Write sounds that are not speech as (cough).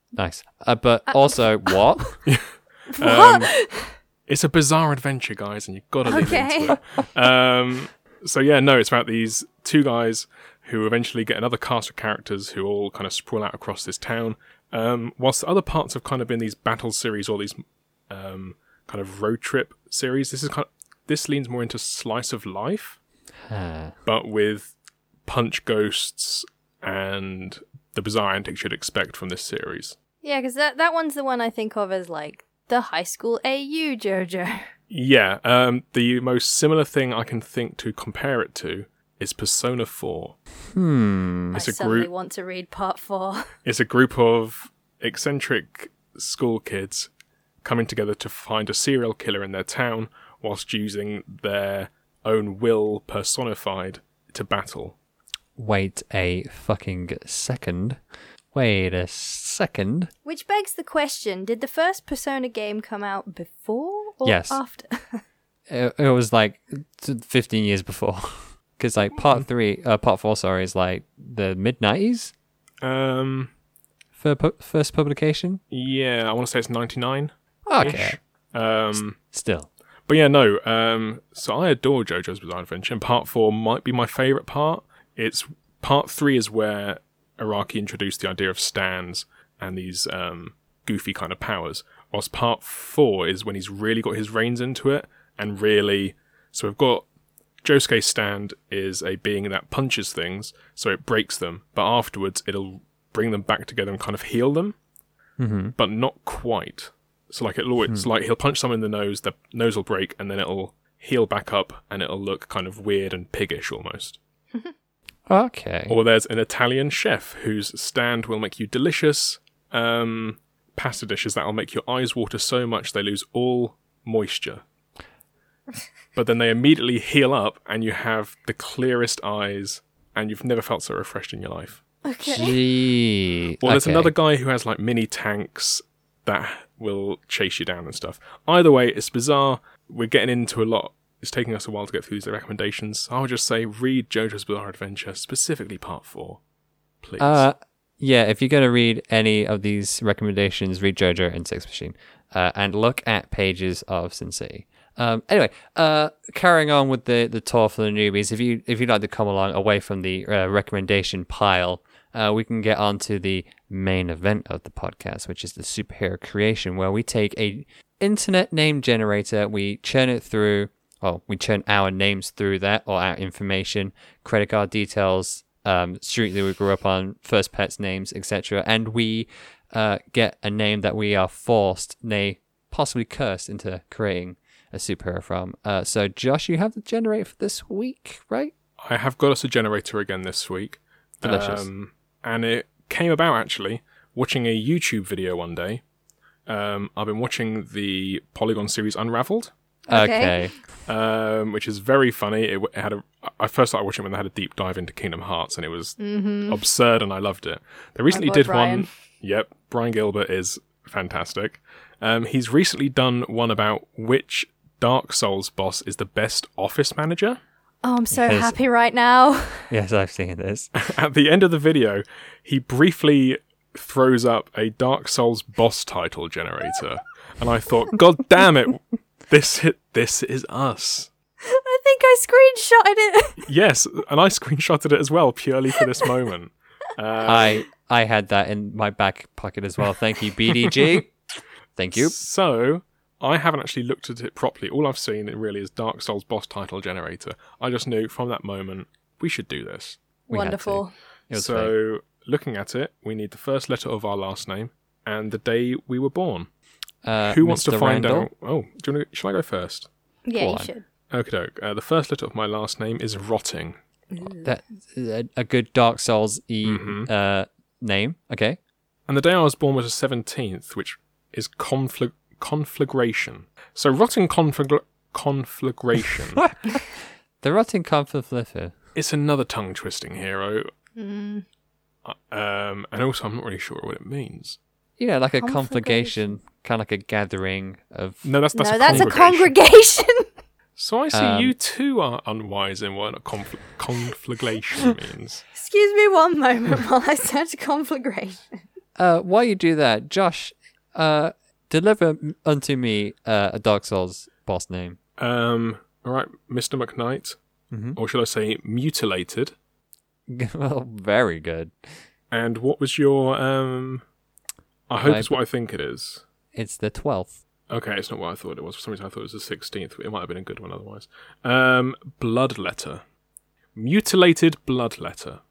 Nice. Uh, but also, (laughs) what? (laughs) Um, it's a bizarre adventure, guys, and you've got to lean Okay. into it. Um, so yeah, no, it's about these two guys who eventually get another cast of characters who all kind of sprawl out across this town. Um, whilst the other parts have kind of been these battle series or these um, kind of road trip series, this is kind of, this leans more into slice of life, Huh. but with punch ghosts and the bizarre antics you'd expect from this series. Yeah, because that, that one's the one I think of as like the high school AU JoJo. Yeah, um, the most similar thing I can think to compare it to is Persona 4. Hmm. It's I a suddenly group. want to read part four. (laughs) It's a group of eccentric school kids coming together to find a serial killer in their town, whilst using their own will personified to battle. Wait a fucking second. Wait a second. Which begs the question did the first Persona game come out before or Yes. after? (laughs) It, it was like 15 years before. (laughs) Because, like, part three, uh, part four, sorry, is like the mid 90s? Um, for pu- first publication? Yeah, I want to say it's 99. Okay. Um, Still. but yeah, no. Um, so I adore JoJo's Bizarre Adventure, and part four might be my favorite part. It's part three is where Araki introduced the idea of stands and these um, goofy kind of powers. Whilst part four is when he's really got his reins into it and really. So we've got Josuke's stand is a being that punches things, so it breaks them, but afterwards it'll bring them back together and kind of heal them, Mm-hmm. but not quite. So like it'll it's like he'll punch someone in the nose, the nose will break, and then it'll heal back up, and it'll look kind of weird and piggish almost. (laughs) Okay. Or there's an Italian chef whose stand will make you delicious um, pasta dishes that will make your eyes water so much they lose all moisture. (laughs) but then they immediately heal up and you have the clearest eyes and you've never felt so refreshed in your life. Okay. Gee. Well, there's okay. another guy who has like mini tanks that will chase you down and stuff. Either way, it's bizarre. We're getting into a lot. It's taking us a while to get through these recommendations. I would just say read JoJo's Bizarre Adventure, specifically part four, please. Uh, yeah, if you're going to read any of these recommendations, read JoJo and Sex Machine, uh, and look at pages of Sin City. Um, anyway, uh, carrying on with the, the tour for the newbies, if you if you'd like to come along away from the uh, recommendation pile, uh, we can get on to the main event of the podcast, which is the superhero creation, where we take a internet name generator, we churn it through, well, we churn our names through that or our information, credit card details, um, street that we grew up on, first pets names, etc., and we uh, get a name that we are forced, nay, possibly cursed into creating a superhero from. Uh, so, Josh, you have the generator for this week, right? I have got us a generator again this week. Delicious. Um, and it came about actually watching a YouTube video one day. Um, I've been watching the Polygon series Unraveled, Okay. um, which is very funny. It, it had a. I first started watching when they had a deep dive into Kingdom Hearts, and it was absurd, and I loved it. They recently did Brian. one. Yep, Brian Gilbert is fantastic. Um, he's recently done one about which Dark Souls boss is the best office manager. Oh, I'm so Yes. happy right now. (laughs) Yes, I've seen this. (laughs) At the end of the video, he briefly throws up a Dark Souls boss title generator, and I thought, (laughs) God damn it, this this is us. I think I screenshotted it. (laughs) Yes, and I screenshotted it as well purely for this moment. Uh, I I had that in my back pocket as well. Thank you, BDG. (laughs) Thank you. So I haven't actually looked at it properly. All I've seen really is Dark Souls boss title generator. I just knew from that moment we should do this. We. Wonderful. It was fake. So looking at it, we need the first letter of our last name and the day we were born. Uh, Who wants to find Randall? out? Oh, do you want to, shall I go first? Yeah, Go you on. should. Okay, doke. Uh, the first letter of my last name is Rotting. That a, a good Dark Souls e Mm-hmm. uh, name. Okay. And the day I was born was the 17th, which is confl- conflagration. So Rotting conflag- conflagration. (laughs) The Rotting Conflict. it's another tongue twisting hero. Mm. Uh, Um, and also, I'm not really sure what it means. You know, like a Conflagration. conflagration, kind of like a gathering of. No, that's, that's no, a that's a congregation. congregation. (laughs) So I see Um, you too are unwise in what confl- conflagration (laughs) means. Excuse me one moment (laughs) while I search conflagration. Uh, while you do that, Josh, uh, deliver unto me uh, a Dark Souls boss name. Um, all right, Mr. McKnight, Mhm. or should I say mutilated? well, very good. And what was your um? I hope My- it's what I think it is. It's the twelfth. Okay, it's not what I thought it was. For some reason, I thought it was the sixteenth. It might have been a good one otherwise. Um, bloodletter, mutilated bloodletter.